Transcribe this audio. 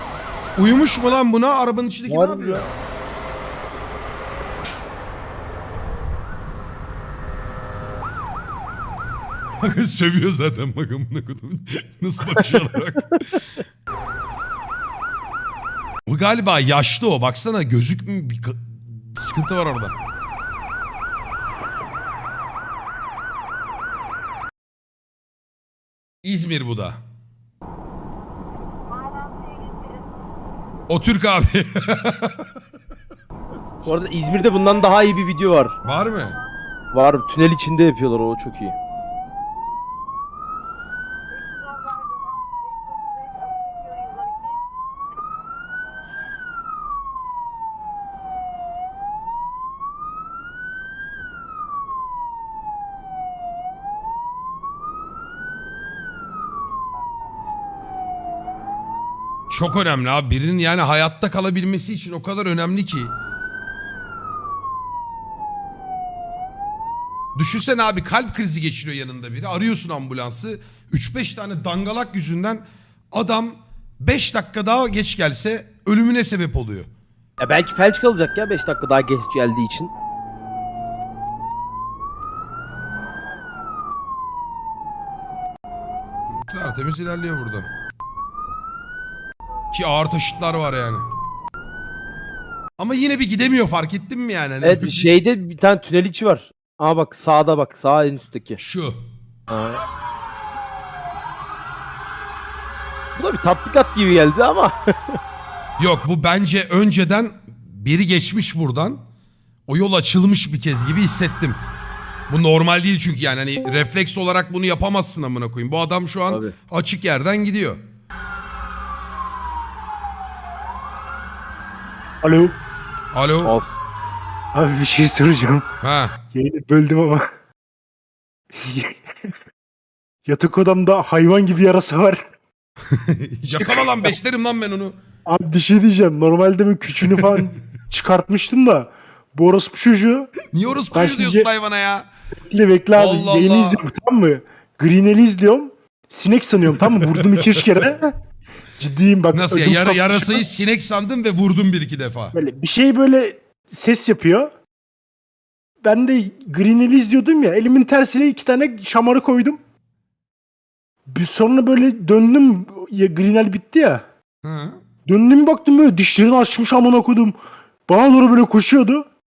Uyumuş mu lan buna? Arabanın içindeki ne Harbi yapıyor? ya. Bakın sövüyor zaten bak amına koyayım. Nasıl bakışıyorlar Bu galiba yaşlı o. Baksana gözük mü? Bir sıkıntı var orada. İzmir bu da. O Türk abi. Bu arada İzmir'de bundan daha iyi bir video var. var mı? Var tünel içinde yapıyorlar o çok iyi. Çok önemli abi. Birinin yani hayatta kalabilmesi için o kadar önemli ki. Düşünsene abi kalp krizi geçiriyor yanında biri. Arıyorsun ambulansı. 3-5 tane dangalak yüzünden adam 5 dakika daha geç gelse ölümüne sebep oluyor. Ya belki felç kalacak ya 5 dakika daha geç geldiği için. Tertemiz ilerliyor burada. Ki ağır taşıtlar var yani. Ama yine bir gidemiyor fark ettin mi yani? Hani Evet şeyde bir tane tünel içi var. Aa bak sağda bak sağ en üstteki. Şu. Bu da bir tatbikat gibi geldi ama. Yok bu bence önceden biri geçmiş buradan. O yol açılmış bir kez gibi hissettim. Bu normal değil çünkü yani hani refleks olarak bunu yapamazsın amına koyayım. Bu adam şu an Tabii. açık yerden gidiyor. Alo. Alo. Az. Abi bir şey soracağım. Ha. Yayını böldüm ama. Yatak odamda hayvan gibi yarası var. Yakala lan beslerim lan ben onu. Abi bir şey diyeceğim. Normalde ben küçüğünü falan çıkartmıştım da. Bu orospu çocuğu. Niye orospu çocuğu şimdi- diyorsun hayvana ya? Bekle bekle abi. Allah Yayını Allah. izliyorum tamam mı? Greenel'i izliyorum. Sinek sanıyorum tamam mı? Vurdum iki üç kere. Ciddiyim bak. Nasıl ya? ödüm Yara, koptu. yarasayı sinek sandım ve vurdum bir iki defa. Böyle bir şey böyle ses yapıyor. Ben de Greenel'i izliyordum ya. Elimin tersiyle iki tane şamarı koydum. Bir sonra böyle döndüm. Ya Greenel bitti ya. Hı. Döndüm baktım böyle dişlerini açmış amına koydum. Bana doğru böyle koşuyordu.